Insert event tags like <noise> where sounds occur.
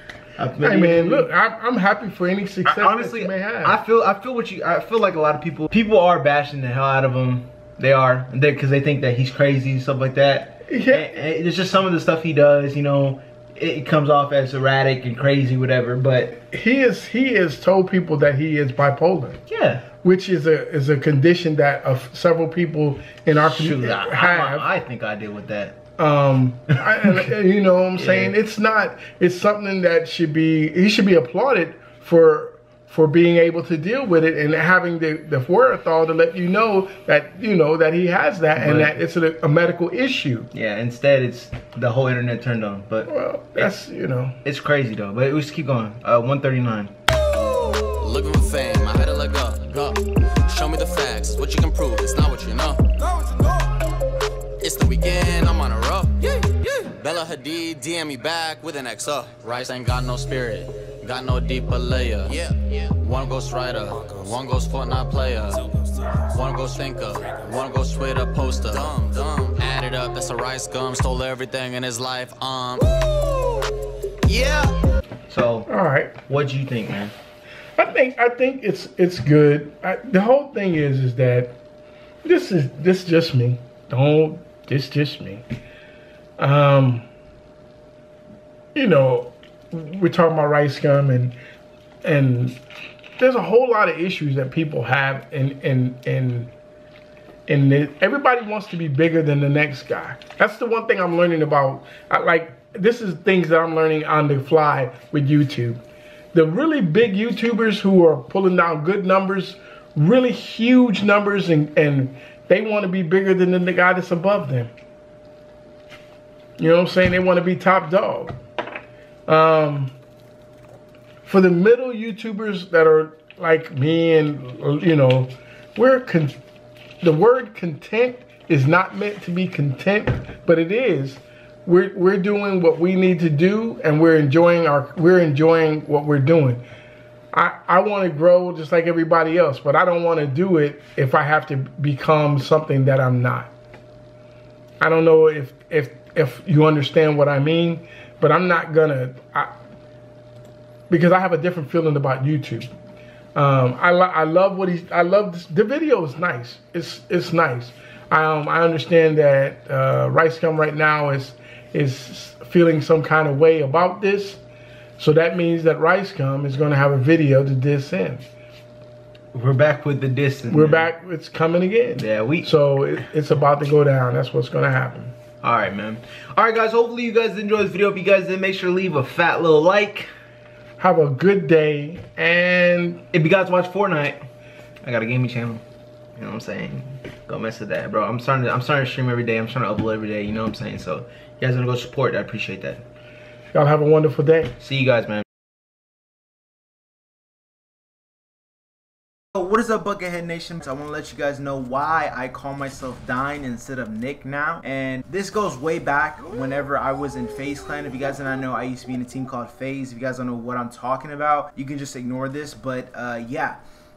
Hey man look I'm, I'm happy for any success I- honestly, that you may have I feel I feel what you I feel like a lot of people people are bashing the hell out of him. They are because they think that he's crazy and stuff like that. Yeah. And- and it's just some of the stuff he does. You know, it, comes off as erratic and crazy, whatever. But he is he has told people that he is bipolar yeah, which is a is a condition that of several people in our shoot, community I, have. I, I think I deal with that. um, <laughs> I, you know what I'm saying? Yeah. It's not. It's something that should be. He should be applauded for for being able to deal with it and having the the wherewithal to let you know that you know that he has that and that it's a, a medical issue. Yeah, instead it's the whole internet turned on. But Well, that's you know. it's crazy though. But we just keep going. Uh, 139. Looking for fame, I had to let go. go. Show me the facts, it's what you can prove, it's not what you know. It's the Weeknd, I'm on a roll. Bella Hadid, DM me back with an XO. Rice ain't got no spirit, got no deeper layer. Yeah, yeah. One ghost writer, one ghost Fortnite player. One ghost thinker, one ghost Twitter poster. Dumb, dumb. Add it up, that's a rice gum, stole everything in his life. Um, yeah. So, All right. what'd you think, man? I think I think it's it's good. I, the whole thing is is that this is this just me. Don't this just me. Um, you know, we're talking about rice gum and and there's a whole lot of issues that people have in in in the, everybody wants to be bigger than the next guy. That's the one thing I'm learning about. I, like this is things that I'm learning on the fly with YouTube. The really big YouTubers who are pulling down good numbers, really huge numbers, and and they want to be bigger than the guy that's above them. You know what I'm saying? They want to be top dog. Um, for the middle YouTubers that are like me and you know, we're the word content is not meant to be content, but it is. We're we're doing what we need to do, and we're enjoying our we're enjoying what we're doing. I, I want to grow just like everybody else, but I don't want to do it if I have to become something that I'm not. I don't know if if if you understand what I mean, but I'm not gonna I, because I have a different feeling about YouTube. Um, I, lo- I love what he's. I love this, the video is nice. It's it's nice. Um, I understand that uh, Rice Gum right now is is feeling some kind of way about this, so that means that Rice Gum is going to have a video to diss in. We're back with the distance. We're back. It's coming again. Yeah, we. So it, it's about to go down. That's what's going to happen. All right, man. All right, guys. Hopefully you guys enjoyed this video. If you guys did, make sure to leave a fat little like. Have a good day and If you guys watch Fortnite, I got a gaming channel. You know what I'm saying? Go mess with that, bro. I'm starting to I'm starting to stream every day. I'm trying to upload every day. You know what I'm saying? So you guys gonna go support. I appreciate that. y'all have a wonderful day. See you guys, man. What is up, Buckethead Nation? So I want to let you guys know why I call myself Dyn instead of Nick now. And this goes way back whenever I was in FaZe Clan. If you guys do not know, I used to be in a team called FaZe. If you guys don't know what I'm talking about, you can just ignore this. But uh, yeah.